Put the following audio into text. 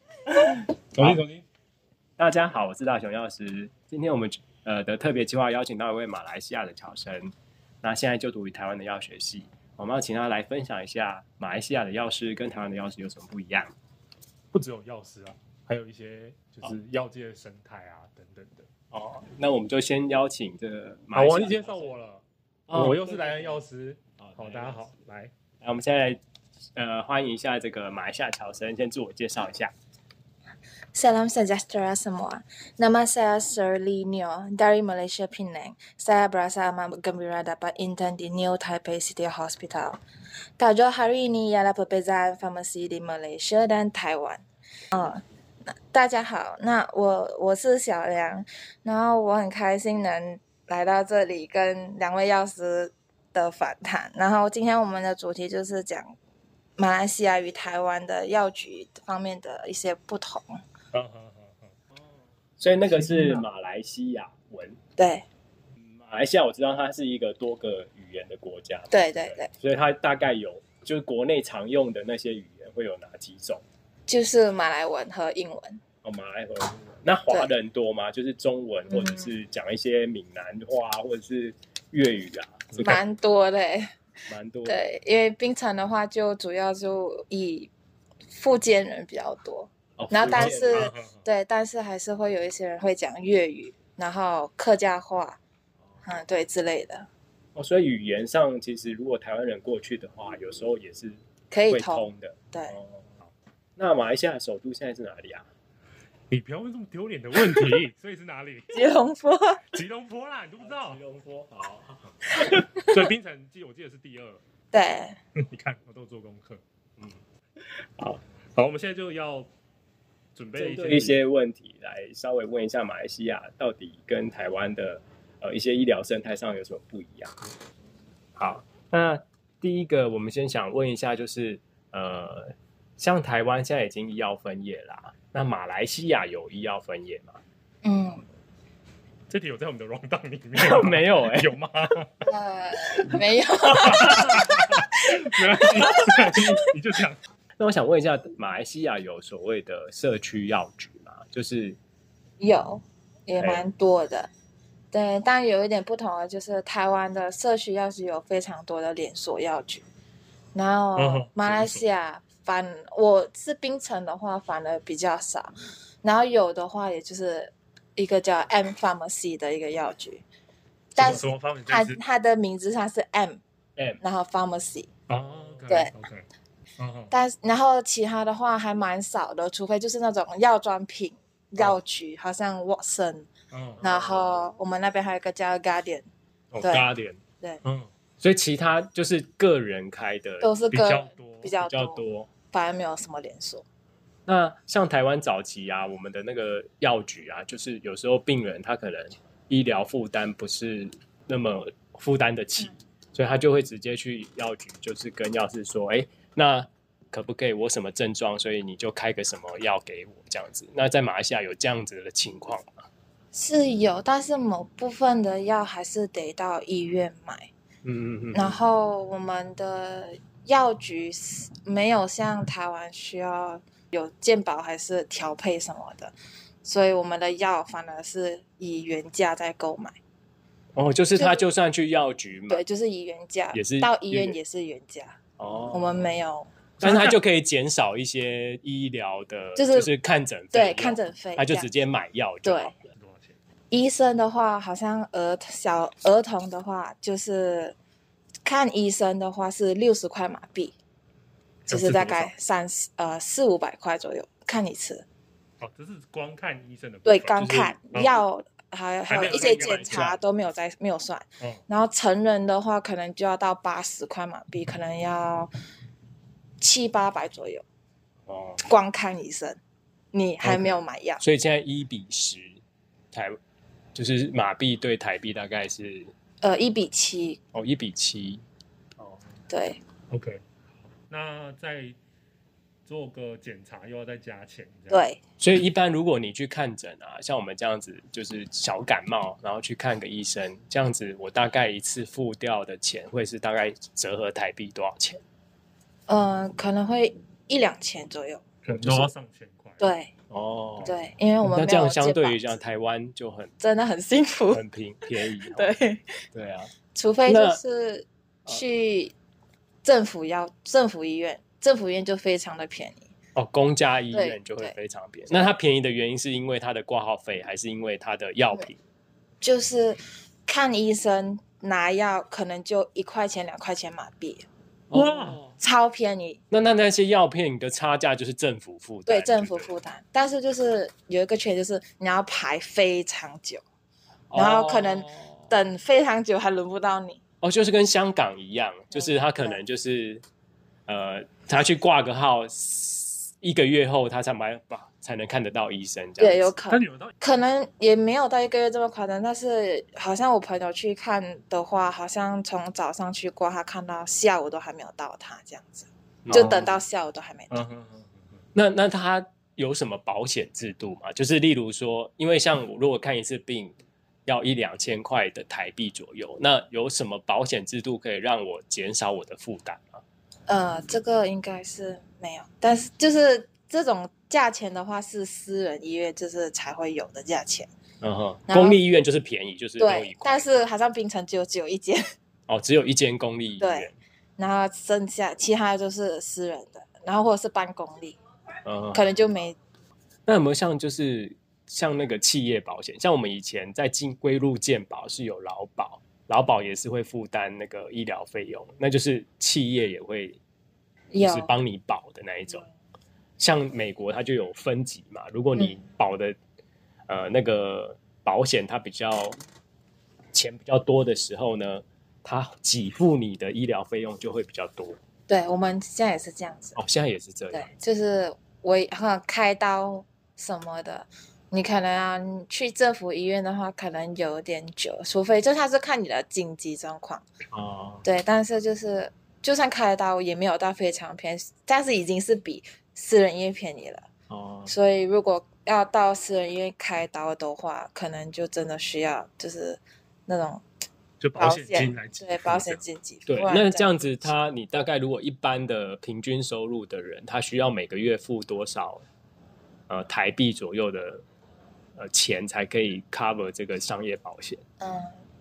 重新重新，大家好，我是大熊药师。今天我们呃的特别计划邀请到一位马来西亚的侨生，那现在就读于台湾的药学系。我们要请他来分享一下马来西亚的药师跟台湾的药师有什么不一样。不只有药师啊，还有一些就是药界的生态啊等等的。哦，那我们就先邀请这个马好，来西亚忘的记药师介绍我了，哦我又是莱恩药师。好，对大家好，来，那我们现在呃欢迎一下这个马来西亚侨生，先自我介绍一下。 Salam sejahtera semua. Nama saya Shirley Neo dari Malaysia Penang. Saya berasa amat gembira dapat intern di New Taipei City Hospital. Tajuk hari ini ialah perbezaan farmasi di Malaysia dan Taiwan. Uh, 大家好，那我我是小梁，然后我很开心能来到这里跟两位药师的访谈。然后今天我们的主题就是讲马来西亚与台湾的药局方面的一些不同。嗯嗯嗯嗯，所以那个是马来西亚文。对马来西亚我知道它是一个多个语言的国家嘛，对对对不对，所以它大概有就是国内常用的那些语言会有哪几种？就是马来文和英文。哦，马来文。那华人多吗？就是中文，或者是讲一些闽南话，或者是粤语啊，这个蛮多的欸，蛮多。，对，因为槟城的话就主要就以福建人比较多，哦、然后福建但是啊对，但是还是会有一些人会讲粤语，然后客家话，嗯，对之类的，哦，所以语言上其实如果台湾人过去的话，有时候也是可以会通，通的。对，哦，好那马来西亚的首都现在是哪里啊？你不要问这么丢脸的 问题。所以是哪里？吉隆坡，吉隆坡啦，你都不知道吉。隆坡。好，所以槟城记我记得是第二。对，你看，我都做功课。嗯，好，好，我们现在就要准备针一对些一些问题来稍微问一下马来西亚到底跟台湾的呃一些医疗生态上有什么不一样？好，那第一个我们先想问一下，就是呃，像台湾现在已经医药分业啦，那马来西亚有医药分业吗？ 嗯，这题有在我们的 round down 里面吗 没有哎、有吗？ 呃，没有，没关系，你就讲。那我想问一下，马来西亚有所谓的社区药局吗？就是有，也哎蛮多的。对，但有一点不同的就是，台湾的社区药局有非常多的连锁药局，然后哦马来西亚反我是槟城的话反而比较少，然后有的话也就是一个叫 M Pharmacy 的一个药局，但什是么方面？它这是它的名字上是 M， M 然后 Pharmacy，哦，对，OK，哦，但然后其他的话还蛮少的，除非就是那种药妆品药局，好像 Watson。哦，然后我们那边还有一个叫 Guardian，哦对 Guardian，嗯，所以其他就是个人开的都是比较跟多，比较比较多。反而没有什么连锁。那像台湾早期啊，我们的那个药局啊，就是有时候病人他可能医疗负担不是那么负担得起，嗯所以他就会直接去药局，就是跟药师说，哎，那可不可以我什么症状，所以你就开个什么药给我这样子。那在马来西亚有这样子的情况吗？是有，但是某部分的药还是得到医院买。嗯嗯然后我们的药局是没有像台湾需要有健保还是调配什么的，所以我们的药反而是以原价在购买。哦，就是他就算去药局买对，，就是以原价，嗯也是到医医院院也是原价。哦，我们，没有，但是他就可以减少一些医疗的，就是就是看诊费对，用看，诊费他就这样直接买药就好了。多少钱？医生的话，好像儿小儿童的话，就是看医生的话是六十块马币，就是大概三十呃四五百块左右，看你吃。哦，这是光看医生的部分，对，刚看就是哦嗯药还还没有有一在些医院买检查算都没有在没有算。哦，然后成人的话，可能就要到八十块马币，可能要七八百左右，哦，光看医生，你还没有买药。所以现在一比十台，就是马币对台币大概是呃，一比七，哦一比七。哦，对， OK，那再做个检查又要再加钱，这样对，所以一般如果你去看诊啊，像我们这样子就是小感冒，然后去看个医生，这样子我大概一次付掉的钱会是大概折合台币多少钱？嗯，可能会一两千左右。可能就都是要上千块。，对哦，对，因为我们那没这有样相健保对于像台湾就很真的很辛苦。很平便宜，哦对，对啊，除非就那呃是去政府要政府医院，政府医院就非常的便宜。哦，公家医对院就会对非常便宜。那它便宜的原因是因为它的挂号费，还是因为它的药品？就是看医生拿药，可能就一块钱两块钱马币，哇哦超便宜，那那那些药片的差价就是政府负担，对政府不负担。但是就是有一个缺点，就是你要排非常久，然后可能哦等非常久还轮不到你。哦，就是跟香港一样，嗯就是他可能就是呃，他去挂个号，一个月后他才买把才能看得到医生，这样对，有子可但能，有到可能也没有到一个月这么夸张，但是好像我朋友去看的话，好像从早上去挂，他看到下午都还没有到他这样子，就哦等到下午都还没到。嗯哼哼哼那那他有什么保险制度吗？就是例如说，因为像我如果看一次病要一两千块的台币左右，那有什么保险制度可以让我减少我的负担吗？嗯呃，这个应该是没有，但是就是这种价钱的话，是私人医院就是才会有的价钱。嗯哼，然后公立医院就是便宜，就是都一对，块但是好像槟城就只有一间， 哦，只有一间公立医院对。然后剩下其他就是私人的，然后或者是办公立，嗯哼，可能就没那有没有像就是像那个企业保险，像我们以前在进归入健保是有劳保，劳保也是会负担那个医疗费用，那就是企业也会就有是帮你保的那一种。像美国它就有分级嘛，如果嗯你保的、呃那个保险它比较钱比较多的时候呢，它给付你的医疗费用就会比较多。对，我们现在也是这样子。哦，现在也是这样啊对。，就是我哈开刀什么的，你可能、啊、你去政府医院的话，可能有点久，除非就他是看你的紧急状况。哦，对，但是就是就算开刀也没有到非常便宜，但是已经是比私人医院便宜了。哦，所以如果要到私人医院开刀的话，可能就真的需要就是那种就保险金来给对保险金给付。对，不然那这样子他，你大概如果一般的平均收入的人，他需要每个月付多少呃台币左右的呃钱才可以 cover 这个商业保险？嗯，